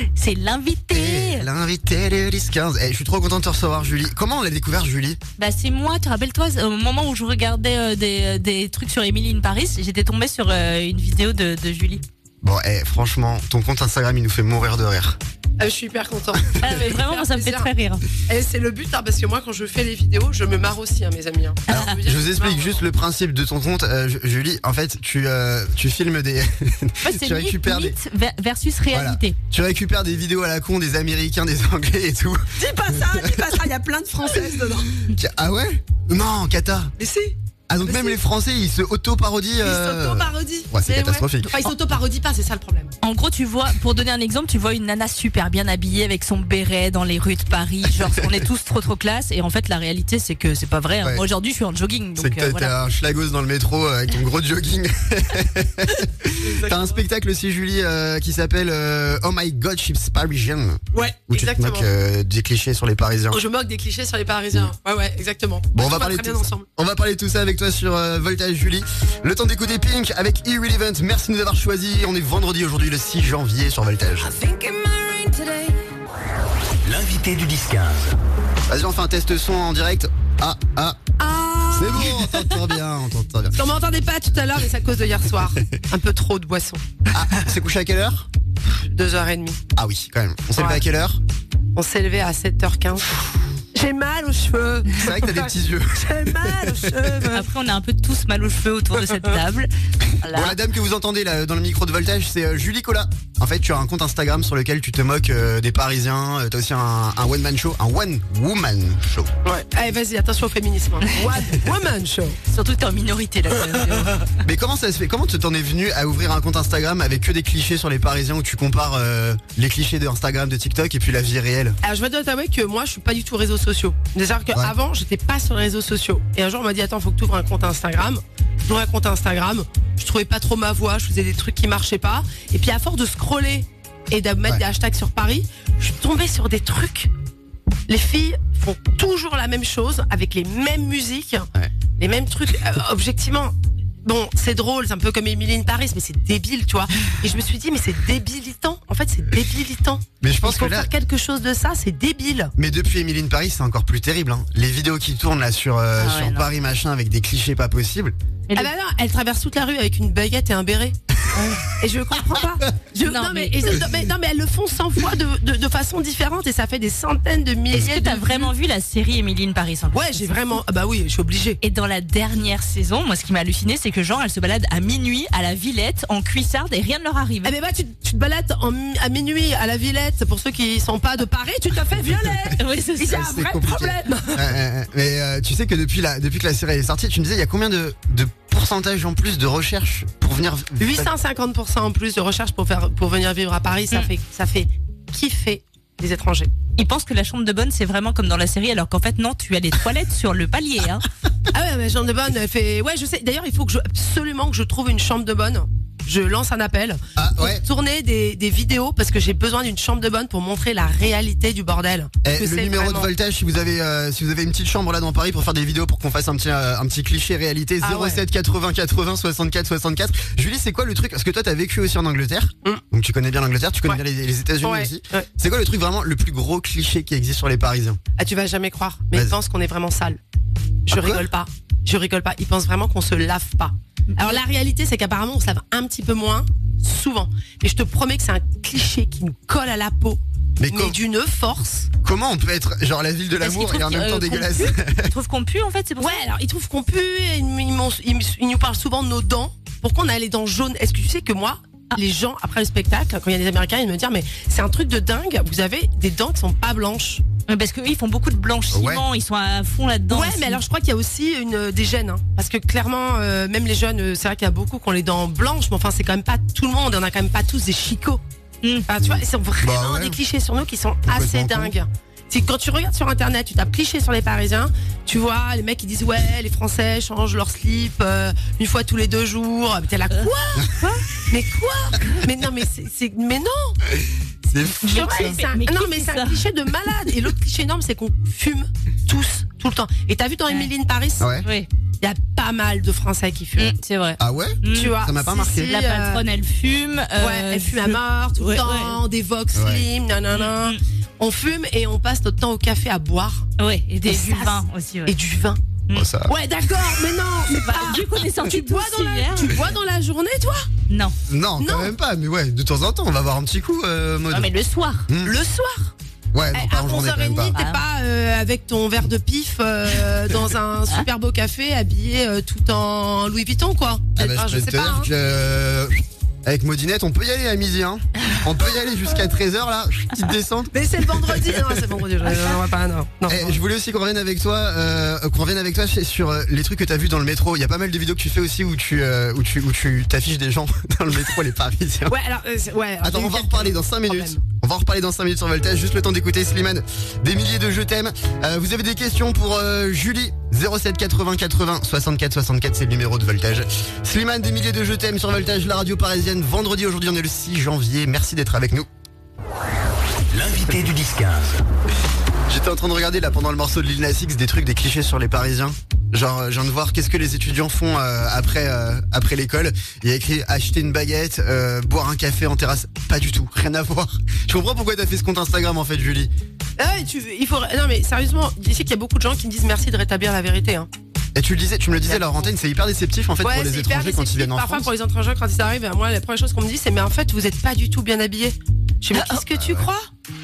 C'est l'invité Et L'invité du 10-15. Eh, je suis trop content de te recevoir, Julie. Comment on l'a découvert, Julie Bah c'est moi, tu rappelles-toi, au moment où je regardais euh, des, des trucs sur Emily in Paris, j'étais tombée sur euh, une vidéo de, de Julie. Bon, eh, franchement, ton compte Instagram, il nous fait mourir de rire. Ah, je suis hyper content. Ah mais vraiment, moi, ça me fait Bizarre. très rire. Et c'est le but, hein, parce que moi, quand je fais les vidéos, je me marre aussi, hein, mes amis. hein. Alors, veux dire, je vous je explique marre. juste le principe de ton compte, euh, Ju- Julie. En fait, tu, euh, tu filmes des, Bah, Moi c'est Tu récupères mythe, mythe ver- versus réalité. tu récupères des vidéos à la con des Américains, des Anglais et tout. Dis pas ça, dis pas ça, il y a plein de françaises dedans. Qui- Ah ouais Non, Kata. Mais si, Ah donc Mais même Bah, c'est- les Français, ils se auto-parodient. ils euh, s'auto-parodient. ouais, c'est Mais catastrophique. Enfin, ils s'auto-parodient pas, c'est ça le problème. En gros, tu vois, pour donner un exemple, tu vois une nana super bien habillée avec son béret dans les rues de Paris, genre on est tous trop trop classe et en fait la réalité c'est que c'est pas vrai. hein. Ouais. Moi, Aujourd'hui, je suis en jogging C'est donc que euh, t'as voilà. t'as un schlagos dans le métro euh, avec ton gros jogging. T'as un spectacle aussi, Julie, euh, qui s'appelle euh, Oh My God, Chips Parisian, Ouais, où exactement. Oh, tu te moques euh, des clichés sur les Parisiens. euh, Je moque des clichés sur les Parisiens. Ouais, ouais, exactement. Bon, on Tout va parler de très bien tout ça. ensemble. On va parler de tout ça avec toi sur euh, Voltage, Julie. Le temps d'écouter Pink avec Irrelevant. Merci de nous avoir choisis. On est vendredi aujourd'hui, le 6 janvier sur Voltage. L'invité du 10-15. Vas-y, on fait un test son en direct. Ah, ah, Ah c'est bon, on t'entend bien, on t'entend bien. On m'entendait pas tout à l'heure, mais c'est à cause de hier soir. Un peu trop de boissons. Ah, c'est couché à quelle heure Deux heures et demie. Ah oui, quand même. On s'est levé Ouais. à quelle heure On s'est levé à 7h15. J'ai mal aux cheveux. C'est vrai que t'as des petits yeux. J'ai mal aux cheveux. Après, on a un peu tous mal aux cheveux autour de cette table. Voilà. Bon, la dame que vous entendez là, dans le micro de voltage, c'est euh, Julie Cola. En fait, tu as un compte Instagram sur lequel tu te moques euh, des Parisiens. Euh, T'as aussi un, un one man show, un one woman show. Ouais. Allez, vas-y, attention au féminisme. hein. One woman show. Surtout que t'es en minorité là. Mais comment ça se fait Comment tu t'en es venu à ouvrir un compte Instagram avec que des clichés sur les Parisiens où tu compares euh, les clichés de Instagram, de TikTok et puis la vie réelle Alors, je vais te t'avouer que moi, je suis pas du tout réseaux sociaux. C'est-à-dire Ouais. qu'avant, j'étais pas sur les réseaux sociaux. Et un jour, on m'a dit, attends, faut que tu ouvres un compte Instagram. J'ouvre un compte Instagram. Je trouvais pas trop ma voix. Je faisais des trucs qui marchaient pas. Et puis, à force de scroller et de mettre Ouais. des hashtags sur Paris, je suis tombée sur des trucs. Les filles font toujours la même chose avec les mêmes musiques, Ouais. les mêmes trucs. Euh, objectivement, bon, c'est drôle, c'est un peu comme Emily in Paris, mais c'est débile, tu vois. Et je me suis dit, mais c'est débilitant. En fait, c'est débilitant. Mais je pense Il que faut là, faire quelque chose de ça, c'est débile. mais depuis Emily in Paris, c'est encore plus terrible. hein. Les vidéos qui tournent là sur, euh, Ah ouais, sur non. Paris machin avec des clichés pas possibles. Et Ah le- bah non, elle traverse toute la rue avec une baguette et un béret. et je comprends pas. Je- Non, non, mais, mais- et ça- non, mais- non, mais elles le font 100 fois de, de- de façon différente et ça fait des centaines de Est-ce milliers que de. t'as vraiment vu la série Emily in Paris en fait Ouais, j'ai vraiment. Ah bah oui, je suis obligée. Et dans la dernière saison, moi, ce qui m'a halluciné, c'est que genre, elle se balade à minuit à la Villette en cuissarde et rien ne leur arrive. Eh ben bah, tu, tu te balades en mi- à minuit à la Villette pour ceux qui sont pas de Paris, tu te fais violer. Oui, c'est Il y ça. a un C'est vrai compliqué. problème. Ouais, ouais, ouais. mais euh, tu sais que depuis, la, depuis que la série est sortie, tu me disais, il y a combien de, de pourcentage en plus de recherche pour venir. 850% en plus de recherche pour faire pour venir vivre à Paris, ça Mm. fait ça fait kiffer les étrangers. Ils pensent que la chambre de bonne, c'est vraiment comme dans la série, alors qu'en fait, non, tu as les toilettes sur le palier. Hein. Ah ouais, mais chambre de bonne, elle fait. Ouais, je sais. D'ailleurs, il faut que je, absolument que je trouve une chambre de bonne. Je lance un appel. Ah pour ouais, Tourner des, des vidéos parce que j'ai besoin d'une chambre de bonne pour montrer la réalité du bordel. Eh, Que le c'est numéro vraiment. de voltage, si vous avez euh, si vous avez une petite chambre là dans Paris pour faire des vidéos pour qu'on fasse un petit euh, un petit cliché réalité Ah 07 80 80 64 64. Julie, c'est quoi le truc Parce que toi, t'as vécu aussi en Angleterre, Mm. donc tu connais bien l'Angleterre, tu connais Ouais. bien les, les États-Unis Ouais, aussi. ouais. C'est quoi le truc vraiment le plus gros cliché qui existe sur les Parisiens Ah, tu vas jamais croire. Mais ils Vas-y. pensent qu'on est vraiment sale. Ah, Je quoi rigole pas. Je rigole pas. Ils pensent vraiment qu'on se lave pas. Alors la réalité, c'est qu'apparemment, on se lave un petit peu moins souvent. Mais je te promets que c'est un cliché qui nous colle à la peau. Mais mais com- d'une force. comment on peut être genre la ville de Parce qu'ils l'amour et en trouvent même qu'il- temps euh, dégueulasse qu'on Ils trouvent qu'on pue, en fait, c'est pour Ouais, ça. alors ils trouvent qu'on pue, et ils, m'ont- ils me- ils nous parlent souvent de nos dents. Pourquoi on a les dents jaunes Est-ce que tu sais que moi, Ah. les gens, après le spectacle, quand il y a des Américains, ils me disent Ah, Mais c'est un truc de dingue, vous avez des dents qui sont pas blanches. Ouais, Parce qu'eux, ils font beaucoup de blanchiment, ils sont à fond là-dedans. ouais, aussi. mais alors je crois qu'il y a aussi une, euh, des gènes. hein. parce que clairement, euh, même les jeunes, euh, c'est vrai qu'il y a beaucoup qui ont les dents blanches, mais enfin, c'est quand même pas tout le monde, on a quand même pas tous des chicots. Mm. Enfin, tu vois, ils sont vraiment Bah ouais. des clichés sur nous qui sont Complètement assez con. dingues. C'est quand tu regardes sur internet, tu tapes clichés sur les Parisiens, tu vois les mecs qui disent ouais les Français changent leur slip euh, une fois tous les deux jours. Ah, Mais T'es là quoi, Quoi Mais quoi Mais non mais c'est- c'est mais non. C'est Mais C'est qui- vrai, c'est un- mais qui non fait mais c'est ça un cliché de malade. Et l'autre cliché énorme c'est qu'on fume tous tout le temps. Et t'as vu dans Ouais. Emily in Paris Ouais. Ouais. il y a pas mal de Français qui fument. Mm, C'est vrai. Ah ouais Tu vois, Ça m'a pas si, marqué. si, La euh, patronne, elle fume. euh, Ouais, elle fume à je- mort tout Ouais, le temps, des Vox Slim, nanana. Mm, On fume et on passe notre temps au café à boire Ouais, et des Et du ça, vin aussi. Ouais. Ah, et du vin. Bon, Oh, ça. Ouais, d'accord, mais non, mais pas. Vu qu'on est sorti Tu tous bois, dans la, hier. tu bois dans la journée, toi Non. Non, quand Non. même pas, mais ouais, de temps en temps, on va voir un petit coup, euh, Maud. Non, mais le soir. Hmm. Le soir Ouais, Eh, non, pas À en journée, quand même 11h30, pas. t'es Ah. pas euh, avec ton verre de pif euh, dans un super beau café habillé euh, tout en Louis Vuitton, quoi. Ah bah, Enfin, je peux te dire hein. que. euh, Avec Maudinette, on peut y aller à midi, hein. On peut y aller jusqu'à 13h, là. Petite descente. Mais c'est le vendredi, non, c'est le vendredi, je- on va pas, non. non. Eh, je voulais aussi qu'on revienne avec toi, euh, qu'on revienne avec toi sur euh, les trucs que t'as vu dans le métro. Il y a pas mal de vidéos que tu fais aussi où tu, euh, où tu, où tu t'affiches des gens dans le métro, les Parisiens. Ouais, alors, euh, c'est- ouais. alors, Attends, j'ai on eu va en quelques reparler dans 5 minutes. problèmes. On va en reparler dans 5 minutes sur Voltage. Juste le temps d'écouter Slimane. Des milliers de je t'aime. Euh, vous avez des questions pour euh, Julie 07 80 80 64 64, c'est le numéro de Voltage. Slimane, des milliers de je t'aime sur Voltage, la radio parisienne. Vendredi, aujourd'hui, on est le 6 janvier. Merci d'être avec nous. L'invité du 10-15. J'étais en train de regarder là pendant le morceau de Lil Nas X des trucs, des clichés sur les Parisiens. Genre, euh, je viens de voir qu'est-ce que les étudiants font euh, après euh, après l'école. Il y a écrit acheter une baguette, euh, boire un café en terrasse. Pas du tout, rien à voir. Je comprends pourquoi t'as fait ce compte Instagram en fait, Julie. Ah ouais, tu, il faut, non mais sérieusement, je sais qu'il y a beaucoup de gens qui me disent merci de rétablir la vérité. Hein. Et tu le disais, tu me le disais, leur antenne, c'est hyper déceptif en fait pour Ouais, les c'est hyper étrangers quand ils déceptif. viennent en Parfois France. pour les étrangers quand ils arrivent, moi la première chose qu'on me dit c'est mais en fait vous êtes pas du tout bien habillés. Je sais mais qu'est-ce que tu crois